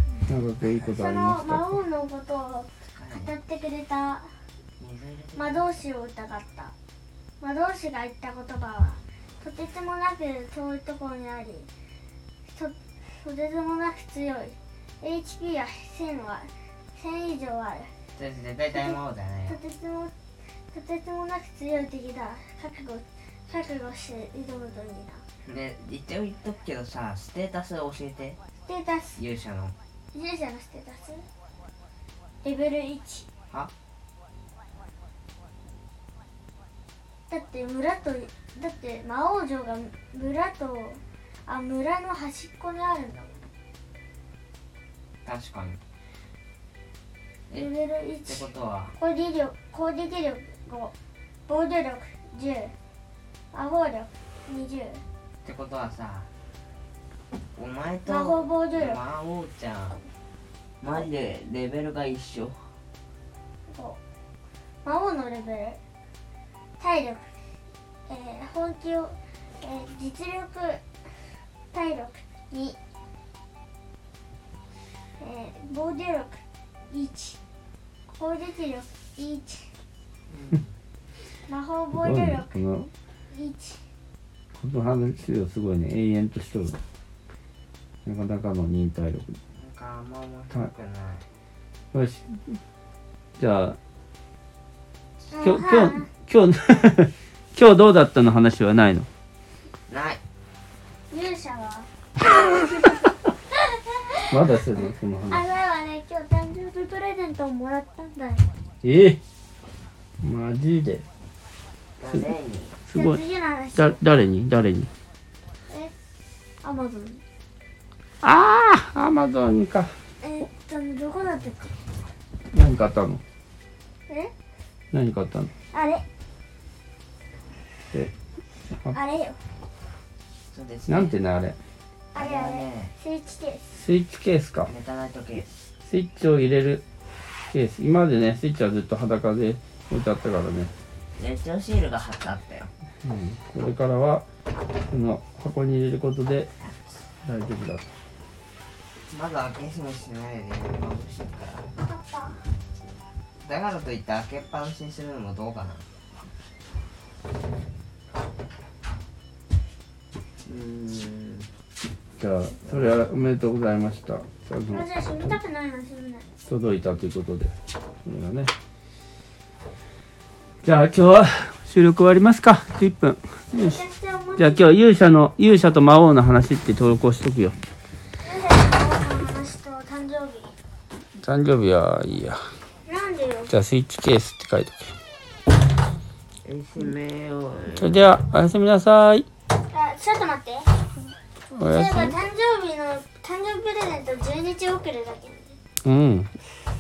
なんかいいことそありまのし魔た王のことを語ってくれた水入れて魔導士を疑った魔導士が言った言葉はとてつもなく遠いところにありととてつもなく強い HP や1000は1000以上あるそれ絶対大魔王だとねてつもとてつもなく強い敵だ覚悟覚悟して挑むといいなで一応言っとくけどさステータス教えてステータス勇者の勇者のステータスレベル1はだって村とだって魔王城が村とあ村の端っこにあるんだもん確かにっえレベルてこ1とは攻撃力攻撃力5防御力10魔法力20ってことはさお前と魔法防御力魔王ちゃんマジでレベルが一緒こう魔王のレベル体力、えー本気を、えー実力体力2、えー防御力1攻撃力1魔法防御すごい力ねこの1この話はすごいね永遠としとるなかなかの忍耐力なんかあんま面白くないよしじゃああ今日はあ今日今日 今日どうだったの話はないのない勇者はまだするのそのあ話れはね今日誕生日プレゼントをもらったんだよええマジで誰にすごいじゃあ次の話だ誰に誰にえアマゾンああアマゾンかえっとどこだったっけ何買ったのえ何買ったのあれえあれよそうですねなんてねあれあれはあれねスイッチですスイッチケースかメタナイトケーススイッチを入れるケース今までねスイッチはずっと裸で置いてあったからね、レッドシールが貼ってあったよこれからはこの箱に入れることで大丈夫だまだ開け閉めしないで今もしてるからパパだからといって開けっぱなしにするのもどうかなうーんじゃあそれはおめでとうございましたあの私は閉めたくないな閉めない届いたということでこれがねじゃあ今日は収録終わりますか10分めちゃくちゃ思ってじゃあ今日勇者の勇者と魔王の話って登録をしとくよなぜかの話と誕生日誕生日はいいやなんでよじゃあスイッチケースって書いとけ閉めようそれではおやすみなさいあちょっと待っておそういやえすば誕生日の誕生日プレゼント10日遅れだけどねみうん